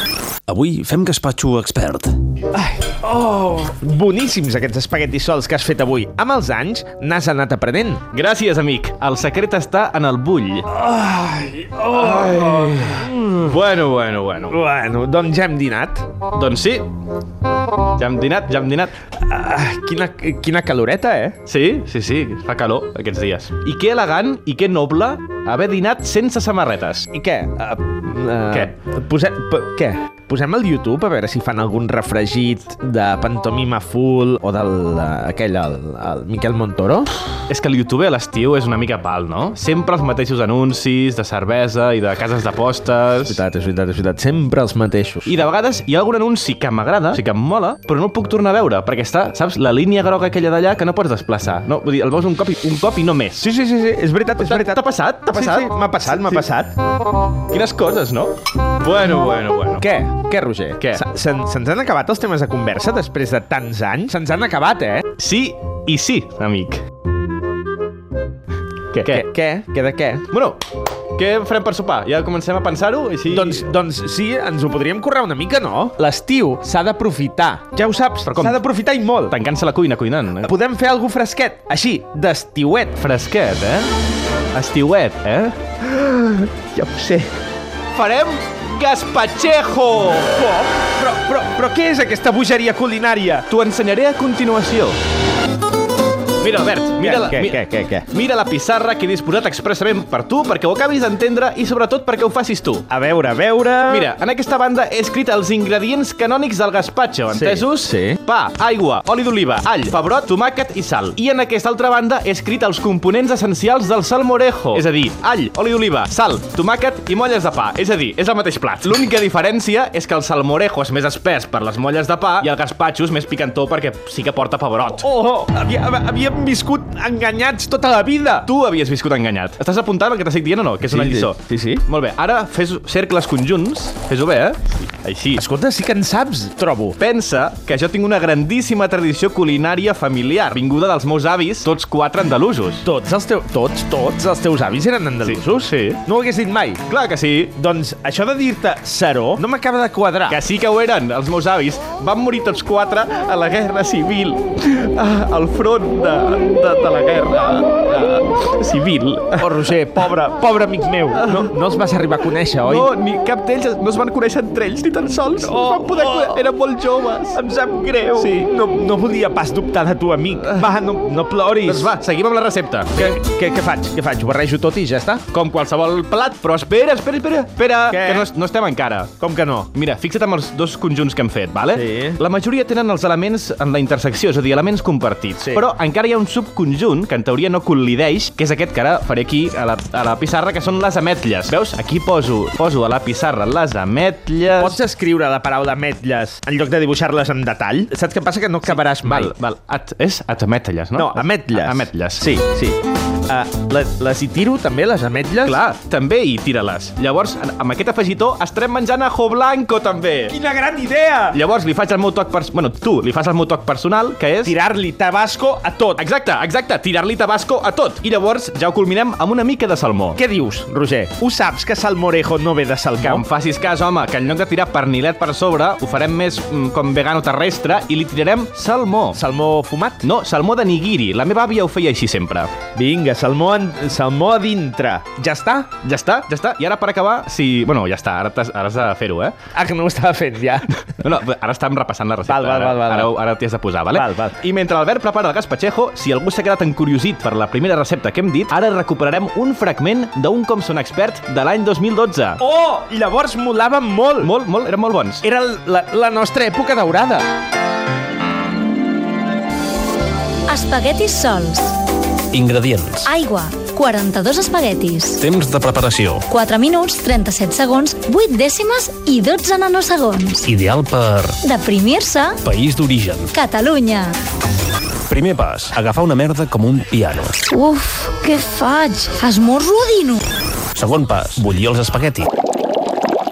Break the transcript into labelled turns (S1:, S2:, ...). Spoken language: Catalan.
S1: Avui fem gaspatxo expert.
S2: Ai, oh, boníssims aquests espaguetis sols que has fet avui. Amb els anys n'has anat aprenent.
S3: Gràcies, amic. El secret està en el bull.
S2: Ai, oh. Ai.
S3: Bueno, bueno, bueno.
S2: Bueno, doncs ja hem dinat.
S3: Doncs sí. Ja hem dinat, ja hem dinat.
S2: Ah, quina, quina caloreta, eh?
S3: Sí, sí, sí, fa calor aquests dies. I que elegant i que noble haver dinat sense samarretes.
S2: I què? Uh, uh,
S3: Què?
S2: Pose, po, què? Posem al YouTube a veure si fan algun refregit de Pantomima Full o del, eh, aquell, el, el Miquel Montoro?
S3: És que el youtuber a l'estiu és una mica pal, no? Sempre els mateixos anuncis de cervesa i de cases
S2: És
S3: d'apostes.
S2: veritat, és veritat, és veritat. Sempre els mateixos.
S3: I de vegades hi ha algun anunci que m'agrada, o sigui, que em mola, però no el puc tornar a veure, perquè està, saps, la línia groga aquella d'allà que no pots desplaçar. No, vull dir, el veus un cop i, un cop i no més.
S2: Sí, sí, sí, sí, és veritat, és
S3: T'ha-
S2: veritat.
S3: t'ha passat? T'ha passat?
S2: Sí, sí, m'ha passat, m'ha
S3: Sí.
S2: passat.
S3: Quines coses, no? Bueno, bueno, bueno.
S2: Què? Què, Roger?
S3: Què?
S2: Se- Se'n se'ns han acabat els temes de conversa després de tants anys? Se'ns han acabat, eh?
S3: Sí i sí, amic. Què?
S2: Què? Què? Què de què?
S3: Bueno, què farem per sopar? Ja comencem a pensar-ho? Així...
S2: Doncs, doncs sí, ens ho podríem currar una mica, no? L'estiu s'ha d'aprofitar. Ja ho saps,
S3: Però com?
S2: s'ha d'aprofitar i molt.
S3: Tancant-se la cuina cuinant. eh?
S2: Podem fer alguna fresquet, així, d'estiuet.
S3: Fresquet, eh? Estiuet, eh?
S2: Ja ho sé.
S3: Farem gazpachejo!
S2: Com? Però, però, però què és aquesta bogeria culinària?
S3: T'ho ensenyaré a continuació. Mira, Albert, mira,
S2: Què,
S3: la,
S2: què,
S3: mi-
S2: què, què, què?
S3: mira la pissarra que he disposat expressament per tu, perquè ho acabis d'entendre i sobretot perquè ho facis tu.
S2: A veure, a veure...
S3: Mira, en aquesta banda he escrit els ingredients canònics del gazpacho,
S2: Sí,
S3: entesos?
S2: sí.
S3: Pa, aigua, oli d'oliva, all, pebrot, tomàquet i sal. I en aquesta altra banda he escrit els components essencials del salmorejo. És a dir, all, oli d'oliva, sal, tomàquet i molles de pa. És a dir, és el mateix plat. L'única diferència és que el salmorejo és més espès per les molles de pa i el gazpacho és més picantó perquè sí que porta pebrot.
S2: Oh, oh havia, havíem viscut enganyats tota la vida.
S3: Tu havies viscut enganyat. Estàs apuntant el que t'estic dient o no? Que és
S2: Sí,
S3: una
S2: sí.
S3: lliçó.
S2: Sí, sí.
S3: Molt bé, ara fes cercles conjunts. Fes-ho bé, eh? Així.
S2: Escolta, sí que en saps, trobo.
S3: Pensa que jo tinc una grandíssima tradició culinària familiar, vinguda dels meus avis, tots quatre andalusos.
S2: Tots els teus... Tots, tots els teus avis eren andalusos?
S3: Sí, sí.
S2: No ho hagués dit mai.
S3: Clar que sí.
S2: Doncs això de dir-te Saró no m'acaba de quadrar.
S3: Que sí que ho eren, els meus avis. Van morir tots quatre a la guerra civil. Ah, Al front de, de, de la guerra ah, civil.
S2: Oh, Roger, pobre, pobre amic meu. No, no els vas arribar a conèixer, oi?
S3: No, ni cap d'ells, no es van conèixer entre ells ni tan sols. No, van poder,
S2: oh.
S3: Eren molt joves.
S2: Em sap greu.
S3: Sí.
S2: No, no volia pas dubtar de tu, amic. Va, no, no ploris.
S3: Doncs va, seguim amb la recepta.
S2: Què, què, què faig? Què faig? Ho barrejo tot i ja està?
S3: Com qualsevol plat, però espera, espera, espera, espera,
S2: Què?
S3: que no, no estem encara.
S2: Com que no?
S3: Mira, fixa't amb els dos conjunts que hem fet, vale?
S2: Sí.
S3: La majoria tenen els elements en la intersecció, és a dir, elements compartits.
S2: Sí.
S3: Però encara hi ha un subconjunt que en teoria no col·lideix, que és aquest que ara faré aquí a la, a la pissarra, que són les ametlles. Veus? Aquí poso, poso a la pissarra les ametlles...
S2: Pots escriure la paraula ametlles en lloc de dibuixar-les en detall? Saps què passa? Que no acabaràs mai.
S3: Val, val. At, és at ametlles, no?
S2: No, ametlles.
S3: A- ametlles.
S2: Sí, sí. Uh, les, les hi tiro també, les ametlles?
S3: Clar, també hi tira-les. Llavors, en- amb aquest afegitó, estarem menjant ajo blanco, també.
S2: Quina gran idea!
S3: Llavors, li faig el meu toc... Pers... Bueno, tu li fas el meu toc personal, que és...
S2: Tirar-li tabasco a tot.
S3: Exacte, exacte, tirar-li tabasco a tot. I llavors ja ho culminem amb una mica de salmó.
S2: Què dius, Roger? Ho saps que salmorejo no ve de
S3: Que em
S2: salmó?
S3: facis cas, home, que en lloc de tirar pernilet per sobre, ho farem més mm, com vegano terrestre i li tirarem salmó.
S2: Salmó fumat?
S3: No, salmó de nigiri. La meva àvia ho feia així sempre.
S2: Vinga, salmó, en... salmó a dintre. Ja està?
S3: Ja està, ja està. I ara per acabar, si... Bueno, ja està, ara, t'has- ara has de fer-ho, eh?
S2: Ah, que no ho estava fent ja.
S3: No, no, ara estàvem repassant la recepta.
S2: Val, val,
S3: ara-
S2: val, val,
S3: Ara,
S2: val.
S3: ara t'hi has de posar, vale?
S2: Val, val.
S3: I mentre l'Albert prepara el gazpachejo, si algú s'ha quedat encuriosit per la primera recepta que hem dit, ara recuperarem un fragment d'un Com són expert de l'any 2012.
S2: Oh, llavors molava molt.
S3: Molt, molt, eren molt bons.
S2: Era la, la nostra època daurada.
S4: Espaguetis sols.
S1: Ingredients.
S4: Aigua. 42 espaguetis.
S1: Temps de preparació.
S4: 4 minuts, 37 segons, 8 dècimes i 12 nanosegons.
S1: Ideal per
S4: Deprimir-se.
S1: país d'origen.
S4: Catalunya.
S1: Primer pas, agafar una merda com un piano.
S4: Uf, què faig? Esmorzo o dino?
S1: Segon pas, bullir els espaguetis.